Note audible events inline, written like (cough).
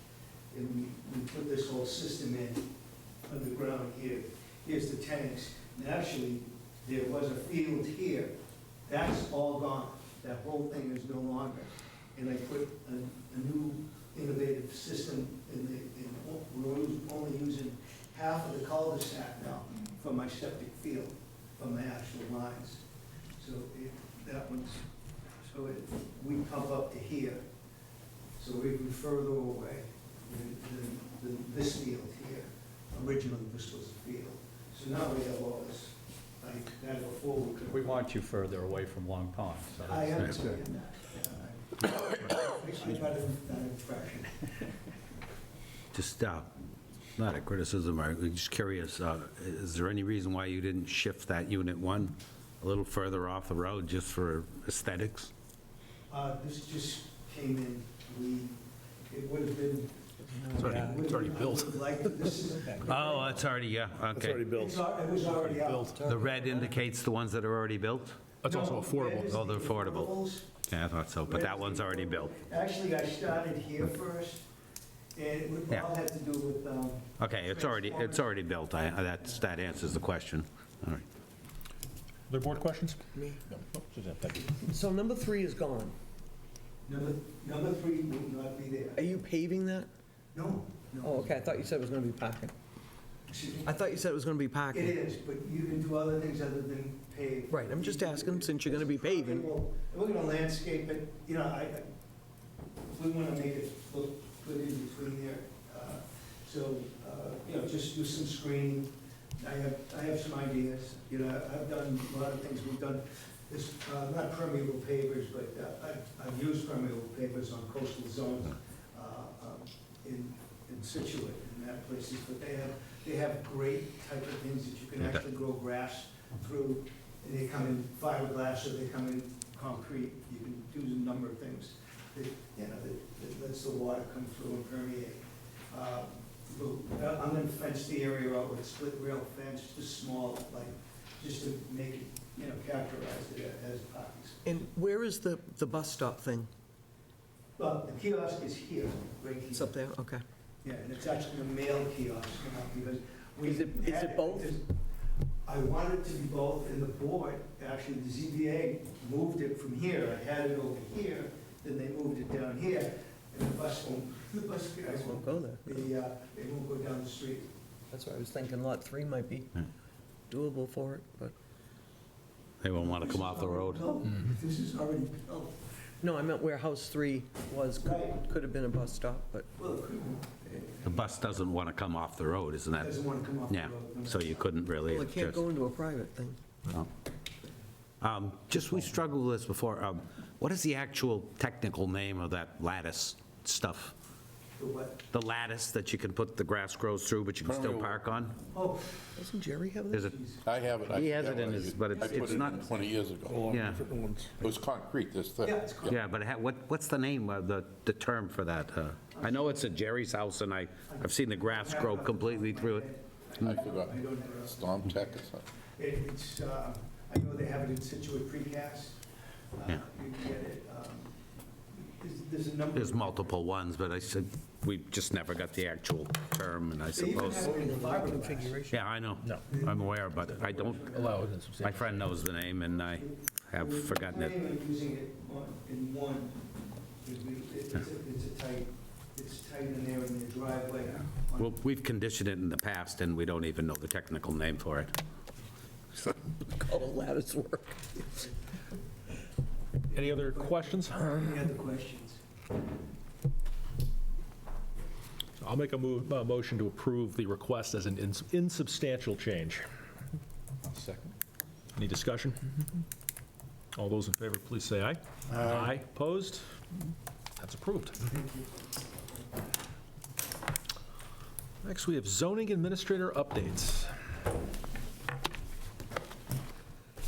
and we, we put this whole system in underground here. Here's the tanks, and actually, there was a field here. That's all gone. That whole thing is no longer. And I put a, a new innovative system in the, in, we're us- only using half of the cul-de-sac now for my septic field, for my actual lines. So it, that one's, so it, we pump up to here, so we'd be further away than, than, than this field here. Originally, this was a field. So now we have all this, like, that before we could. We want you further away from Long Pond, so. I that's- understand that. Makes me better than that impression. Just, uh, not a criticism, I'm just curious, uh, is there any reason why you didn't shift that unit one a little further off the road just for aesthetics? Uh, This just came in, we, it would have been. It's already- it's already I would built. Like, this is. (laughs) Oh, it's already, yeah, okay. It's al- It was already out. The red indicates the ones that are already built? That's also No, affordable. that is Oh, they're the affordable. affordables. Yeah, I thought so, but that one's already built. Actually, I started here first, and it would- all had to do with, um, Okay, it's already, it's already built, I, that's, that answers the question. All right. Other board questions? Me? No, Oh, Suzanne, thank you. So number three is gone. number, number three would not be there. Are you paving that? No, no. Oh, okay, I thought you said it was gonna be parking. Excuse me. I thought you said it was gonna be It parking. is, but you can do other things other than pave. Right, I'm just asking, since you're gonna be paving. Well, We're gonna landscape it, you know, I, I- we wanna make it look good in between there. uh, So, uh, you know, just do some screening. I have, I have some ideas, you know, I've done a lot of things, we've done, this, uh, not permeable pavers, but uh, I've, I've used permeable pavers on coastal zones uh, um, in, in Situate and that places, but they have, they have great type of things that you can Okay. actually grow grass through. And They come in fiberglass or they come in concrete, you can do a number of things that, you know, that- that lets the water come through and permeate. Uh, we'll- uh, I'm gonna fence the area out with split rail fence, just small, like, just to make it, you know, characterize it as parking space. And where is the, the bus stop thing? Well, the kiosk is here, right It's here. up there, okay. Yeah, and it's actually a mail kiosk, you know, because we. Is it- is it had- both? I wanted to be both, and the board, actually, the ZBA moved it from here. I had it over here, then they moved it down here, and the bus won't, the bus guys won't, go there. the, uh, they won't go down the street. That's what I was thinking, lot three might be Hmm. doable for it, but, They won't want to come off the road. No, this is already built. no, I meant where house three was, could, Right. could have been a bus stop, but, Well, it couldn't, The bus doesn't want to come off the road, isn't that? doesn't want to come off the Yeah, road. so you couldn't really. well, it can't just- go into a private thing. Um, Just, we struggled with this before. Um, What is the actual technical name of that lattice stuff? The what? The lattice that you can put, the grass grows through, but you can still park on? Oh, Doesn't Jerry have Is that? it, I have it. I He has it forget in what I his- used. but it's- I put it's it not- in 20 years ago. yeah, It was concrete, this thing. yeah, it's called, yeah, but ha- what, what's the name of the, the term for that? uh? I know it's at Jerry's house, and I, I've seen the grass grow completely through it. I forgot. I don't know. Storm tech or something. It- It's, uh, I know they have it in Situate Precast. Uh, Yeah. You can get it. um, there's- There's a number. There's of- multiple ones, but I said, we just never got the actual term, and I They even suppose, have it in fiberglass. Configuration. yeah, I know. No. I'm aware, but I don't, Allowed and my substantial. friend knows the name, and I have We're forgotten it. planning on using it on- in one. It- we- It's a- it's a tight, it's tight in there in the driveway. on- Well, we've conditioned it in the past, and we don't even know the technical name for it. Call it lattice work. Any other questions? Any other questions? I'll make a move, a motion to approve the request as an ins- insubstantial change. Second. Any discussion? All those in favor, please say aye. Aye. Opposed? That's approved. Next, we have zoning administrator updates.